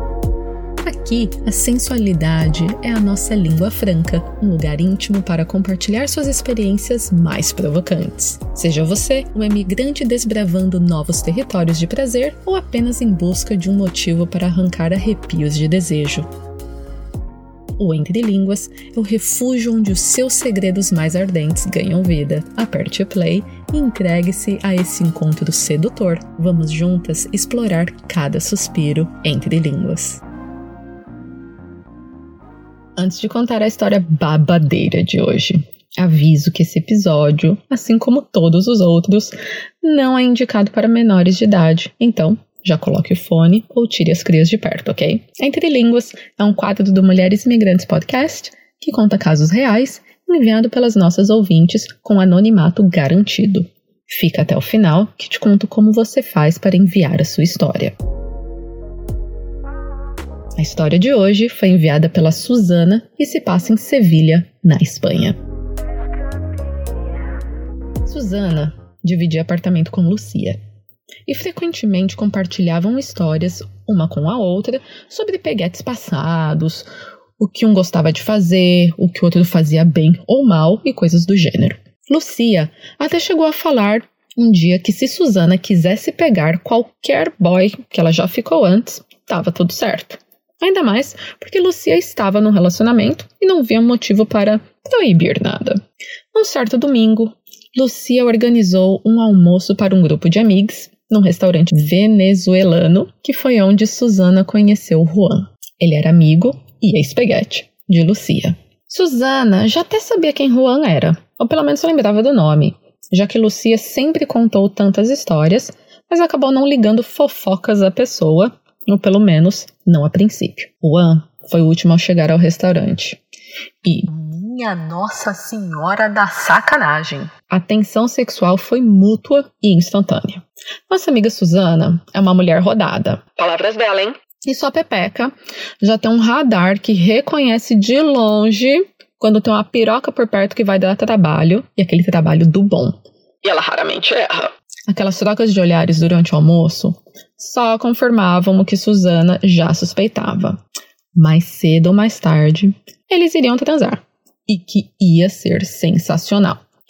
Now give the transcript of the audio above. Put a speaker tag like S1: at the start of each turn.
S1: Aqui, a sensualidade é a nossa língua franca, um lugar íntimo para compartilhar suas experiências mais provocantes. Seja você um imigrante desbravando novos territórios de prazer ou apenas em busca de um motivo para arrancar arrepios de desejo o Entre Línguas é o refúgio onde os seus segredos mais ardentes ganham vida. Aperte play e entregue-se a esse encontro sedutor. Vamos juntas explorar cada suspiro entre línguas. Antes de contar a história babadeira de hoje, aviso que esse episódio, assim como todos os outros, não é indicado para menores de idade. Então, já coloque o fone ou tire as crias de perto, ok? Entre Línguas é um quadro do Mulheres Imigrantes Podcast que conta casos reais enviado pelas nossas ouvintes com anonimato garantido. Fica até o final que te conto como você faz para enviar a sua história. A história de hoje foi enviada pela Susana e se passa em Sevilha, na Espanha. Susana dividia apartamento com Lucia e frequentemente compartilhavam histórias, uma com a outra, sobre peguetes passados, o que um gostava de fazer, o que o outro fazia bem ou mal e coisas do gênero. Lucia até chegou a falar um dia que se Susana quisesse pegar qualquer boy que ela já ficou antes, estava tudo certo. Ainda mais porque Lucia estava num relacionamento e não via motivo para proibir nada. Um certo domingo, Lucia organizou um almoço para um grupo de amigos num restaurante venezuelano, que foi onde Susana conheceu Juan. Ele era amigo e ex-peguete de Lucia. Susana já até sabia quem Juan era, ou pelo menos lembrava do nome, já que Lucia sempre contou tantas histórias, mas acabou não ligando fofocas à pessoa, ou pelo menos não a princípio. Juan foi o último a chegar ao restaurante. E minha Nossa Senhora da Sacanagem. A tensão sexual foi mútua e instantânea. Nossa amiga Suzana é uma mulher rodada. Palavras dela, hein? E sua pepeca já tem um radar que reconhece de longe quando tem uma piroca por perto que vai dar trabalho, e aquele trabalho do bom. E ela raramente erra. Aquelas trocas de olhares durante o almoço só confirmavam o que Suzana já suspeitava. Mais cedo ou mais tarde, eles iriam transar e que ia ser sensacional.